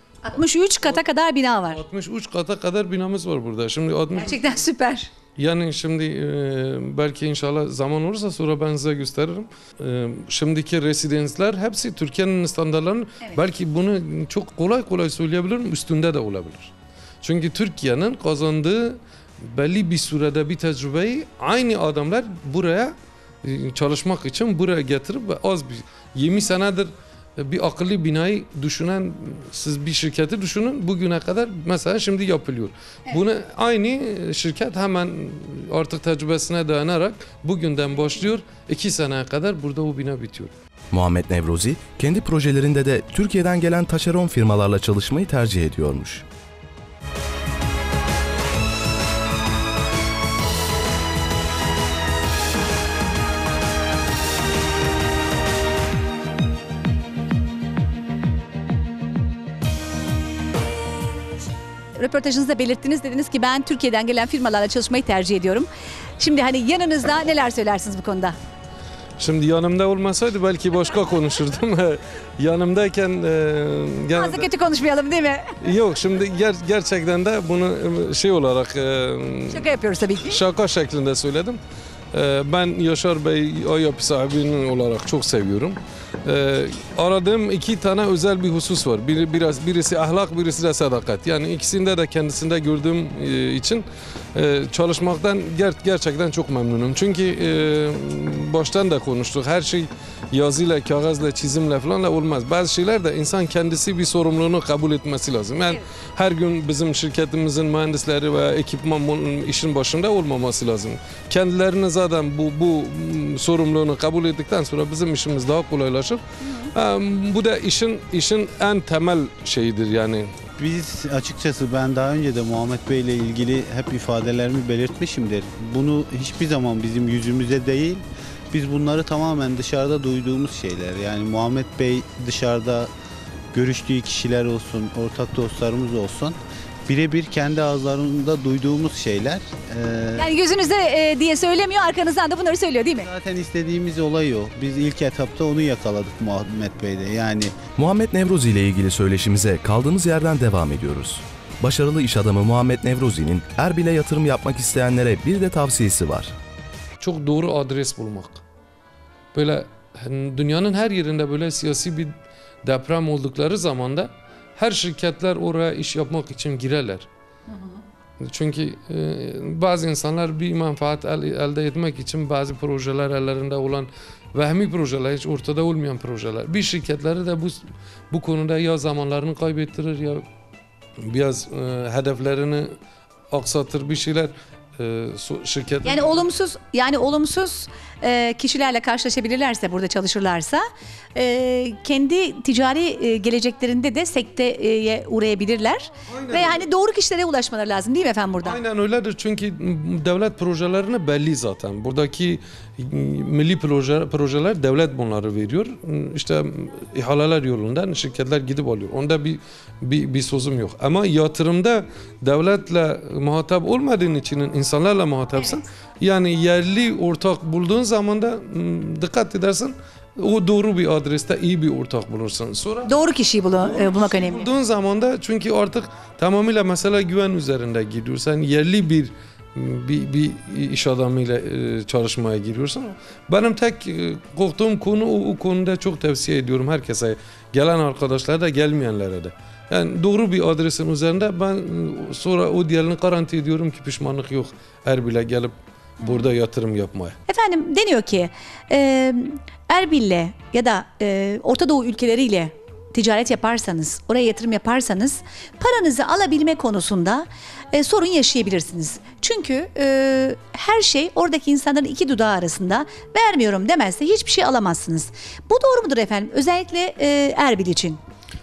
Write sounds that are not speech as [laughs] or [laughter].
63 kata kadar bina var. 63 kata kadar binamız var burada. Şimdi 60 Gerçekten süper. Yani şimdi e, belki inşallah zaman olursa sonra ben size gösteririm. E, şimdiki residensler hepsi Türkiye'nin standartlarının Evet. belki bunu çok kolay kolay söyleyebilirim üstünde de olabilir. Çünkü Türkiye'nin kazandığı belli bir sürede bir tecrübeyi aynı adamlar buraya e, çalışmak için buraya getirip az bir 20 senedir bir akıllı binayı düşünen siz bir şirketi düşünün bugüne kadar mesela şimdi yapılıyor. Bunu aynı şirket hemen artık tecrübesine dayanarak bugünden başlıyor. iki seneye kadar burada o bina bitiyor. Muhammed Nevrozi kendi projelerinde de Türkiye'den gelen taşeron firmalarla çalışmayı tercih ediyormuş. Röportajınızda belirttiniz dediniz ki ben Türkiye'den gelen firmalarla çalışmayı tercih ediyorum. Şimdi hani yanınızda neler söylersiniz bu konuda? Şimdi yanımda olmasaydı belki başka [laughs] konuşurdum. [laughs] Yanımdayken e, gene- Fazla kötü konuşmayalım değil mi? [laughs] yok şimdi ger- gerçekten de bunu e, şey olarak e, Şaka yapıyoruz tabii ki. şaka şeklinde söyledim. Ee, Ben Yaşar Bey o yapı sahibinin olarak çok seviyorum. Ee, Aradığım iki tane özel bir husus var. Biri biraz birisi ahlak, birisi de sadakat. Yani ikisinde de kendisinde gördüğüm e, için e, çalışmaktan ger- gerçekten çok memnunum. Çünkü e, baştan da konuştuk. Her şey yazıyla, kağızla, çizimle falan da olmaz. Bazı şeyler de insan kendisi bir sorumluluğunu kabul etmesi lazım. Yani her gün bizim şirketimizin mühendisleri veya ekipman işin başında olmaması lazım. Kendilerini zaten bu bu mm, sorumluluğunu kabul ettikten sonra bizim işimiz daha kolaylaşır. Bu da işin işin en temel şeyidir yani. Biz açıkçası ben daha önce de Muhammed Bey ile ilgili hep ifadelerimi belirtmişimdir. Bunu hiçbir zaman bizim yüzümüze değil, biz bunları tamamen dışarıda duyduğumuz şeyler. Yani Muhammed Bey dışarıda görüştüğü kişiler olsun, ortak dostlarımız olsun. Birebir kendi ağızlarında duyduğumuz şeyler. Ee, Yani gözünüzde e, diye söylemiyor arkanızdan da bunları söylüyor değil mi? Zaten istediğimiz olay o. Biz ilk etapta onu yakaladık Muhammed Bey'de. Yani Muhammed Nevrozi ile ilgili söyleşimize kaldığımız yerden devam ediyoruz. Başarılı iş adamı Muhammed Nevrozi'nin Erbil'e yatırım yapmak isteyenlere bir de tavsiyesi var. çok doğru adres bulmak. Böyle hani dünyanın her yerinde böyle siyasi bir deprem oldukları zaman da her şirketler oraya iş yapmak için girerler. Çünkü e, bazı insanlar bir menfaat el- elde etmek için bazı projeler ellerinde olan vehmi projeler, hiç ortada olmayan projeler. Bir şirketleri de bu bu konuda ya zamanlarını kaybettirir ya biraz e, hedeflerini aksatır bir şeyler e, şirket Yani olumsuz yani olumsuz e, kişilerle karşılaşabilirlerse burada çalışırlarsa e, kendi ticari e, geleceklerinde de sekteye uğrayabilirler. Aynen Ve yani doğru kişilere ulaşmaları lazım değil mi efendim burada? Aynen öyledir çünkü devlet projelerini belli zaten. Buradaki milli proje, projeler devlet bunları veriyor. İşte ihaleler yolundan şirketler gidip alıyor. Onda bir, bir, bir sözüm yok. Ama yatırımda devletle muhatap olmadığın için insanlarla muhatapsın. Yani yerli ortak bulduğun zaman da m, dikkat edersin o doğru bir adreste iyi bir ortak bulursun. Sonra Doğru kişiyi bulu, e, bulmak önemli. Bulduğun zaman da çünkü artık tamamıyla mesela güven üzerinde gidiyorsun. Sen yerli bir bir, bir iş adamıyla e, çalışmaya giriyorsun. Benim tek e, korktuğum konu o, o konuda çok tavsiye ediyorum herkese. Gelen arkadaşlara da gelmeyenlere de. Yani doğru bir adresin üzerinde ben e, sonra o diğerini garanti ediyorum ki pişmanlık yok. Erbil'e gelip burada yatırım yapmaya. Efendim deniyor ki e, Erbil'le ya da e, Orta Doğu ülkeleriyle ticaret yaparsanız, oraya yatırım yaparsanız paranızı alabilme konusunda e, sorun yaşayabilirsiniz. Çünkü e, her şey oradaki insanların iki dudağı arasında vermiyorum demezse hiçbir şey alamazsınız. Bu doğru mudur efendim? Özellikle e, Erbil için.